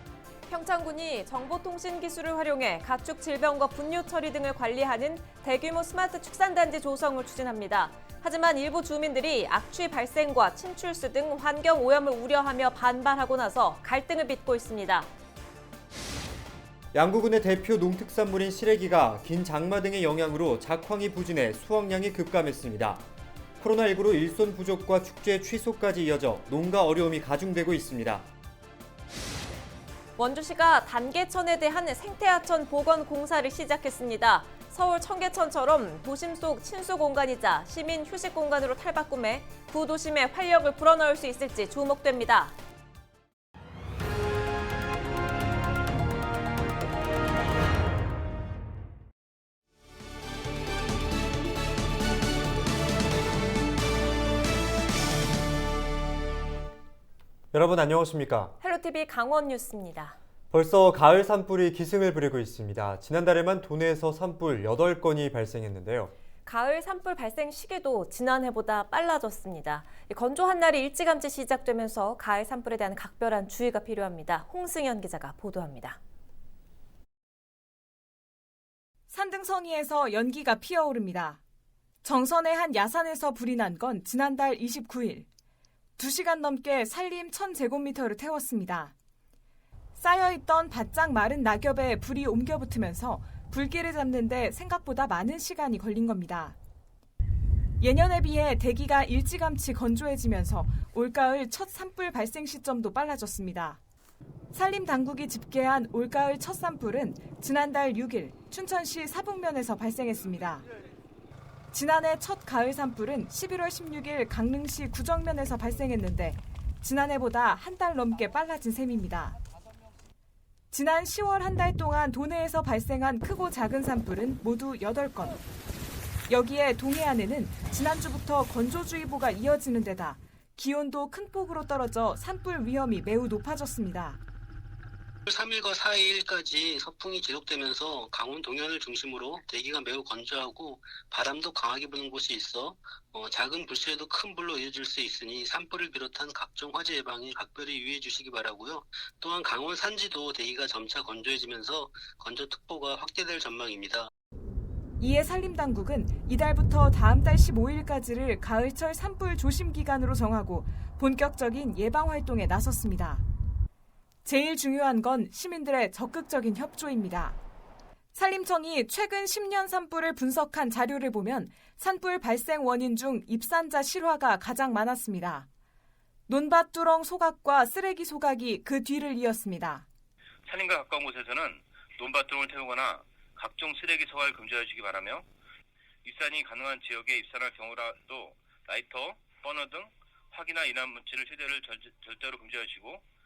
평창군이 정보통신 기술을 활용해 가축 질병과 분뇨 처리 등을 관리하는 대규모 스마트 축산단지 조성을 추진합니다. 하지만 일부 주민들이 악취 발생과 침출수 등 환경 오염을 우려하며 반발하고 나서 갈등을 빚고 있습니다. 양구군의 대표 농특산물인 시래기가 긴 장마 등의 영향으로 작황이 부진해 수확량이 급감했습니다. 코로나19로 일손 부족과 축제 취소까지 이어져 농가 어려움이 가중되고 있습니다. 원주시가 단계천에 대한 생태하천 복원 공사를 시작했습니다. 서울 청계천처럼 도심 속 친수 공간이자 시민 휴식 공간으로 탈바꿈해 구도심의 활력을 불어넣을 수 있을지 주목됩니다. 여러분 안녕하십니까? 헬로티비 강원 뉴스입니다. 벌써 가을 산불이 기승을 부리고 있습니다. 지난달에만 도내에서 산불 8건이 발생했는데요. 가을 산불 발생 시기도 지난해보다 빨라졌습니다. 이 건조한 날이 일찌감치 시작되면서 가을 산불에 대한 각별한 주의가 필요합니다. 홍승현 기자가 보도합니다. 산등성이에서 연기가 피어오릅니다. 정선의 한 야산에서 불이 난 건 지난달 29일. 2시간 넘게 산림 1000제곱미터를 태웠습니다. 쌓여있던 바짝 마른 낙엽에 불이 옮겨 붙으면서 불길을 잡는데 생각보다 많은 시간이 걸린 겁니다. 예년에 비해 대기가 일찌감치 건조해지면서 올가을 첫 산불 발생 시점도 빨라졌습니다. 산림 당국이 집계한 올가을 첫 산불은 지난달 6일 춘천시 사북면에서 발생했습니다. 지난해 첫 가을 산불은 11월 16일 강릉시 구정면에서 발생했는데 지난해보다 한 달 넘게 빨라진 셈입니다. 지난 10월 한 달 동안 도내에서 발생한 크고 작은 산불은 모두 8건. 여기에 동해안에는 지난주부터 건조주의보가 이어지는 데다 기온도 큰 폭으로 떨어져 산불 위험이 매우 높아졌습니다. 3일과 4일까지 서풍이 지속되면서 강원 동해안을 중심으로 대기가 매우 건조하고 바람도 강하게 부는 곳이 있어 어, 작은 불씨에도 큰 불로 이어질 수 있으니 산불을 비롯한 각종 화재 예방에 각별히 유의해 주시기 바라고요. 또한 강원 산지도 대기가 점차 건조해지면서 건조특보가 확대될 전망입니다. 이에 산림당국은 이달부터 다음 달 15일까지를 가을철 산불 조심 기간으로 정하고 본격적인 예방 활동에 나섰습니다. 제일 중요한 건 시민들의 적극적인 협조입니다. 산림청이 최근 10년 산불을 분석한 자료를 보면 산불 발생 원인 중 입산자 실화가 가장 많았습니다. 논밭 두렁 소각과 쓰레기 소각이 그 뒤를 이었습니다. 산림과 가까운 곳에서는 논밭등을 태우거나 각종 쓰레기 소각을 금지하시기 바라며 입산이 가능한 지역에 입산할 경우라도 라이터, 버너 등 화기나 인한 물질을 휴대를 절, 절대로 금지하시고